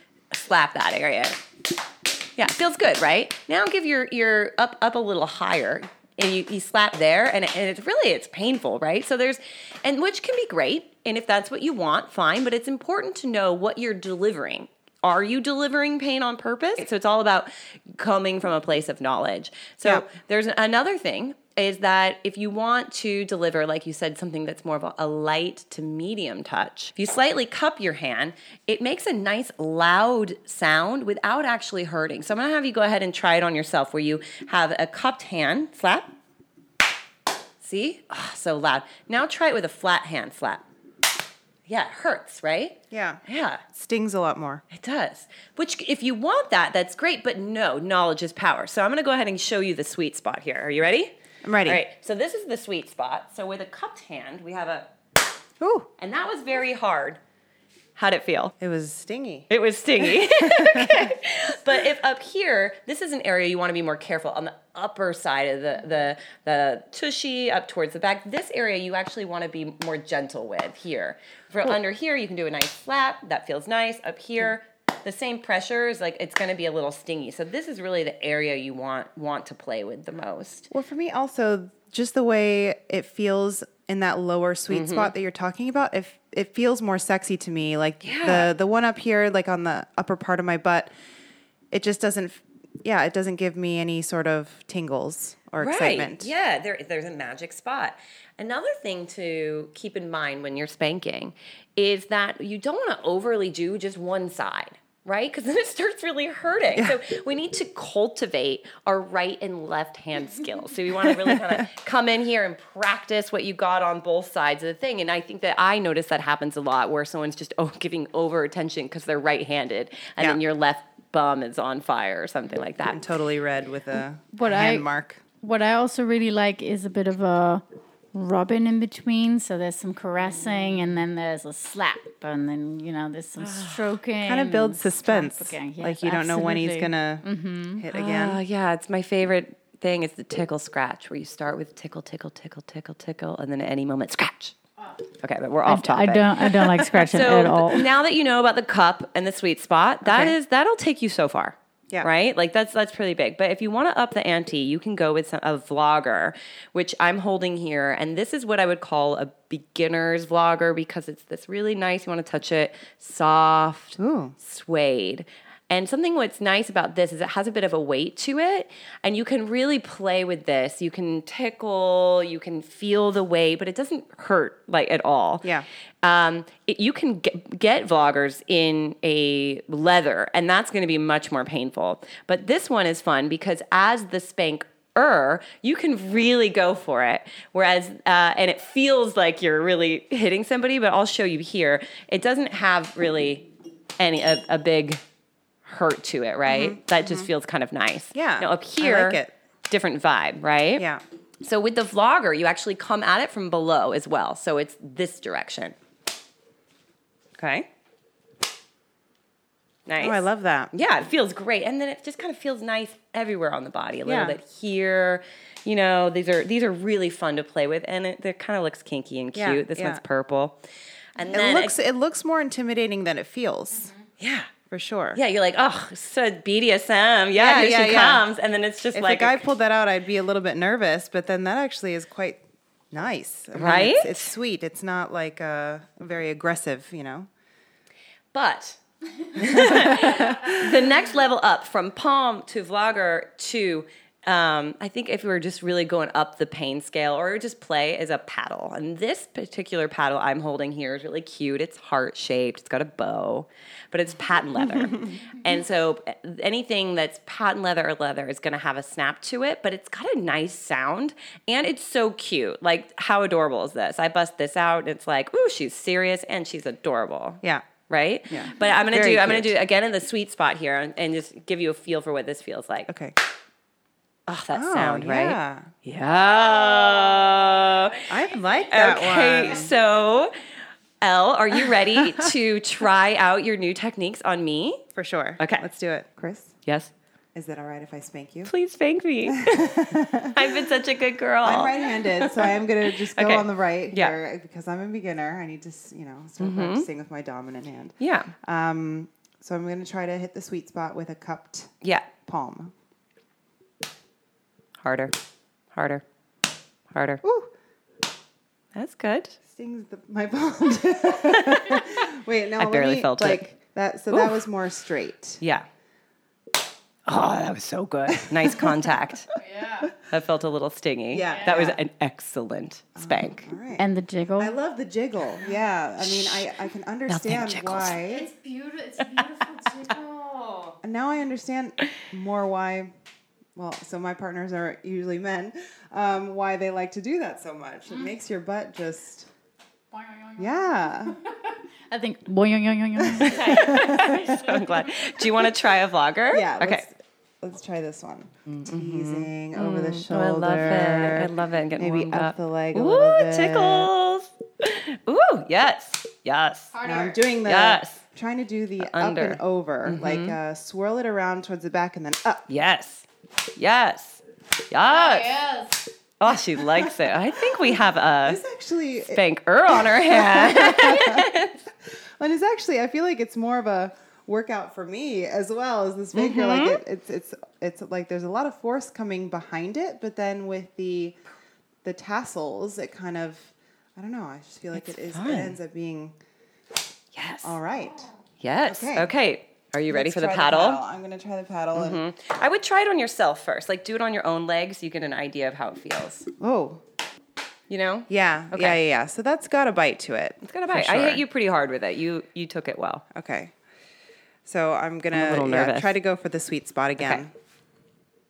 slap that area. Yeah, it feels good, right? Now give your your up up a little higher. And you, you slap there, and, it- and it's really it's painful, right? So there's, and which can be great, and if that's what you want, fine. But it's important to know what you're delivering. Are you delivering pain on purpose? So it's all about coming from a place of knowledge. So Yeah. there's another thing is that if you want to deliver, like you said, something that's more of a, a light to medium touch, if you slightly cup your hand, it makes a nice loud sound without actually hurting. So I'm gonna have you go ahead and try it on yourself where you have a cupped hand slap. See? Ah, so loud. Now try it with a flat hand slap. Yeah, it hurts, right? Yeah. Yeah. Stings a lot more. It does. Which, if you want that, that's great, but no, knowledge is power. So I'm going to go ahead and show you the sweet spot here. Are you ready? I'm ready. All right. So this is the sweet spot. So with a cupped hand, we have a, Ooh, and that was very hard. How'd it feel? it was stingy. It was stingy. okay. But if up here, this is an area you want to be more careful on the upper side of the the the tushy up towards the back. This area you actually want to be more gentle with here. For under here, you can do a nice slap. That feels nice. Up here, the same pressure is like it's going to be a little stingy. So this is really the area you want want to play with the most. Well, for me also, just the way it feels in that lower sweet Mm-hmm. spot that you're talking about, if it feels more sexy to me, like Yeah. the the one up here, like on the upper part of my butt, it just doesn't. f- Yeah, it doesn't give me any sort of tingles or excitement. Yeah, there, there's a magic spot. Another thing to keep in mind when you're spanking is that you don't want to overly do just one side. right? Because then it starts really hurting. So we need to cultivate our right and left hand skills. So we want to really kind of come in here and practice what you got on both sides of the thing. And I think that I notice that happens a lot where someone's just oh, giving over attention because they're right handed and Yeah. then your left bum is on fire or something like that. Totally red with a What hand I- mark. What I also really like is a bit of a rubbing in between. So there's some caressing, and then there's a slap, and then you know there's some stroking. Kind of Mm. builds and suspense. Mm-hmm. stroking. Yes, like you don't know when he's absolutely. gonna hit again. Oh, yeah, it's my favorite thing. It's the tickle scratch where you start with tickle, tickle, tickle, tickle, tickle, and then at any moment, scratch. Okay, but we're off I topic. don't. I don't like scratching So at all. now that you know about the cup and the sweet spot, that Okay. is- that'll take you so far. Yeah. Right? Like that's that's pretty big. But if you want to up the ante, you can go with some, a vlogger, which I'm holding here, and this is what I would call a beginner's vlogger because it's this really nice. You want to touch it, soft, suede. And something what's nice about this is it has a bit of a weight to it, and you can really play with this. You can tickle, you can feel the weight, but it doesn't hurt like at all Yeah. um, it, you can get, get vloggers in a leather, and that's going to be much more painful. But this one is fun because as the spanker, you can really go for it. Whereas, uh, and it feels like you're really hitting somebody, but I'll show you here. It doesn't have really any a, a big hurt to it, right? That just feels kind of nice. Mm-hmm. Yeah, Now up I like here, it. different vibe, right? Yeah. So with the vlogger, you actually come at it from below as well. So it's this direction. Okay. Nice. Oh, I love that. Yeah, it feels great, and then it just kind of feels nice everywhere on the body. A little Yeah. bit here, you know. These are these are really fun to play with, and it, it kind of looks kinky and cute. Yeah, this yeah. one's purple, and It then looks it looks more intimidating than it feels, yeah, for sure. yeah. You're like, oh, so BDSM. Yeah, Yeah, here yeah, she yeah. comes, and then it's just If like a guy pulled that out, I'd be a little bit nervous, but then that actually is quite nice. I mean, Right? It's, it's sweet. It's not like uh, very aggressive, you know? But the next level up from palm to vlogger to um, I think if we were just really going up the pain scale or just play is a paddle. And this particular paddle I'm holding here is really cute. It's heart shaped, it's got a bow, but it's patent leather. and so uh, anything that's patent leather or leather is gonna have a snap to it, but it's got a nice sound and it's so cute. Like, how adorable is this? I bust this out and it's like, ooh, she's serious and she's adorable Yeah. right? Yeah. But I'm gonna Very do I'm gonna cute. do again in the sweet spot here and, and just give you a feel for what this feels like. Okay. Oh, that Oh, sound, right? yeah. Yeah. I like that okay, one. so Elle, are you ready to try out your new techniques on me? For sure. Okay. Let's do it. Chris, Yes. is it all right if I spank you? Please spank me. I've been such a good girl. I'm right-handed, so I am gonna just go Oh. Okay. on the right Yeah. Mm-hmm. here because I'm a beginner. I need to, s- you know, start practicing with my dominant hand. Yeah. Um, so I'm gonna try to hit the sweet spot with a cupped Yeah. palm. Harder. Harder. Harder. Ooh, That's good. stings the, my palm. Wait, no, I barely felt it. like, That, so that was more straight. Yeah. Oh, that was so good. Nice contact. yeah. That felt a little stingy. Yeah. Oh, That was Yeah. an excellent spank. All right. And the jiggle. I love the jiggle. Yeah, I mean, I, I can understand jiggles. why. it's beautiful. It's beautiful jiggle. Now I understand more why. Well, so my partners are usually men. Um, why they like to do that so much? It makes your butt just. Yeah. I think. boing, yoing, yoing, yoing, yoing. I'm glad. Do you want to try a vlogger? Yeah. Okay. Mm-hmm. Let's, let's try this one. Teasing over the Oh, shoulder. I love it. I love it. And getting Maybe warmed up up the leg a Ooh, little bit. tickles. Ooh, yes. Yes. Now I'm doing the Yes. trying to do the under. Mm-hmm. up and over, like uh, swirl it around towards the back and then up. Yes. Yes. Yes. Oh, she likes it. I think we have a This actually, it- spanker on her hand. and it's actually, I feel like it's more of a workout for me as well as this figure. Mm-hmm. Like it, it's it's it's like there's a lot of force coming behind it, but then with the the tassels, it kind of, I don't know. I just feel like it is. fun. It ends up being Yes. all right. Yes. Okay. Okay. Are you ready Let's for the try paddle? Mm-hmm. I'm gonna try the paddle. And, I would try it on yourself first. Like do it on your own leg so you get an idea of how it feels. oh. You know? Yeah, Okay. yeah, yeah, yeah. So that's got a bite to it. It's got a bite. I hit you pretty hard with it. You you took it well. Okay. So I'm gonna little yeah, nervous. try to go for the sweet spot again.